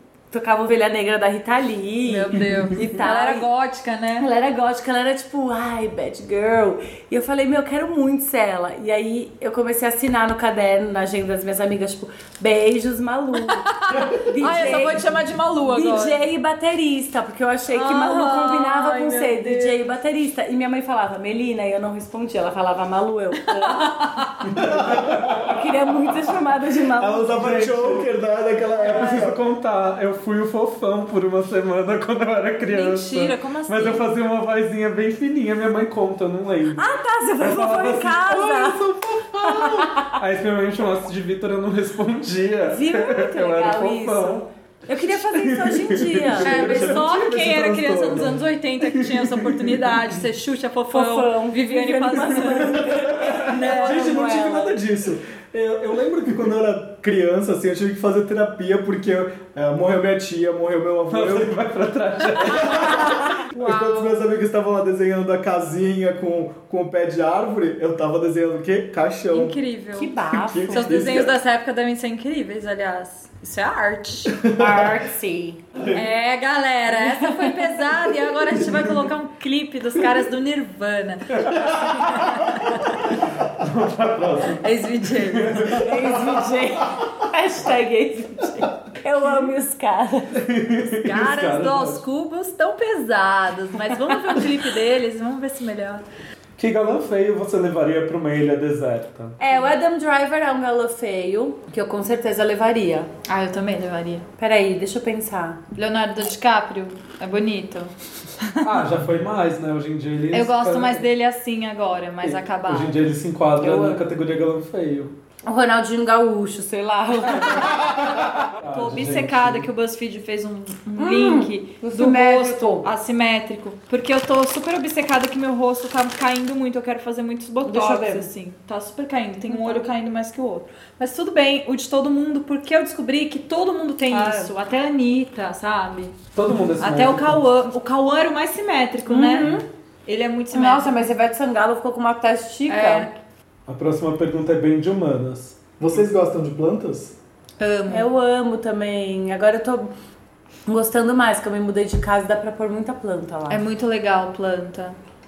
Tocava Ovelha Negra da Rita Lee. Meu Deus. E tal. Ela era gótica, né? Ela era gótica, ela era tipo, ai, bad girl. E eu falei, meu, eu quero muito ser ela. E aí eu comecei a assinar no caderno, na agenda das minhas amigas, tipo, beijos, Malu. DJ, Ai, eu só vou te chamar de Malu agora. DJ e baterista, porque eu achei que Malu Ai, combinava com meu ser Deus. ser DJ e baterista. E minha mãe falava, Melina, e eu não respondia. Ela falava, Malu, eu. amo." eu queria muito ser chamada de Malu. Ela usava choker da, daquela É. Eu época. preciso contar, eu fui o fofão por uma semana quando eu era criança. Mentira, como assim? Mas eu fazia uma vozinha bem fininha, minha mãe conta, eu não lembro. Ah, tá, você foi vovô em Ai, eu casa. sou fofão! Aí se minha mãe me chamasse de Vitor, eu não respondia. Viu? é Muito eu era legal isso. fofão. Eu queria fazer isso hoje em dia. É, mas só quem era criança transtorno. dos anos 80 que tinha essa oportunidade, ser Xuxa, Fofão, Fofão, Viviane Viviane Pazman. Gente, não tive ela. nada disso. Eu, eu lembro que quando eu era criança, assim, eu tive que fazer terapia porque é, eh, morreu minha tia, morreu meu avô. Você Eu, vai pra trás. enquanto os meus amigos estavam lá desenhando a casinha com, com o pé de árvore, eu tava desenhando o quê? Caixão. Incrível. Que bafo. Seus desenhos dessa época devem ser incríveis, aliás. Isso é arte. Artsy. É, galera, essa foi pesada e agora a gente vai colocar um clipe dos caras do Nirvana. Ex-VJ. Ex-VJ. Hashtag ex-VJ. Eu amo os caras. Os caras caras do Aos Cubos estão pesados, mas vamos ver o clipe deles, vamos ver se melhor. Que galã feio você levaria pra uma ilha deserta? É, o Adam Driver é um galã feio, que eu com certeza levaria. Ah, eu também levaria. Peraí, deixa eu pensar. Leonardo DiCaprio é bonito. Ah, já foi mais, né? Hoje em dia ele... Eu gosto mais dele assim agora, mais acabado. Hoje em dia é ele se enquadra Eu na amo. categoria galã feio. O Ronaldinho Gaúcho, sei lá. Tô Ah, obcecada gente. que o BuzzFeed fez um, um Hum, link do do simétrico. rosto assimétrico. Porque eu tô super obcecada que meu rosto tá caindo muito. Eu quero fazer muitos Deixa eu botox, ver. Então assim. Tá super caindo. Tem um olho caindo mais que o outro. Mas tudo bem, o de todo mundo, porque eu descobri que todo mundo tem Ah. isso. Até a Anitta, sabe? Todo mundo é esse Até o maluco. Cauã. O Cauã era o mais simétrico, né? Ele é muito simétrico. Uhum. Nossa, mas Ivete Sangalo ficou com uma testica. É. A próxima pergunta é bem de humanas. Vocês gostam de plantas? Amo. Eu amo também. Agora eu tô gostando mais, que eu me mudei de casa, dá pra pôr muita planta lá. É muito legal, planta.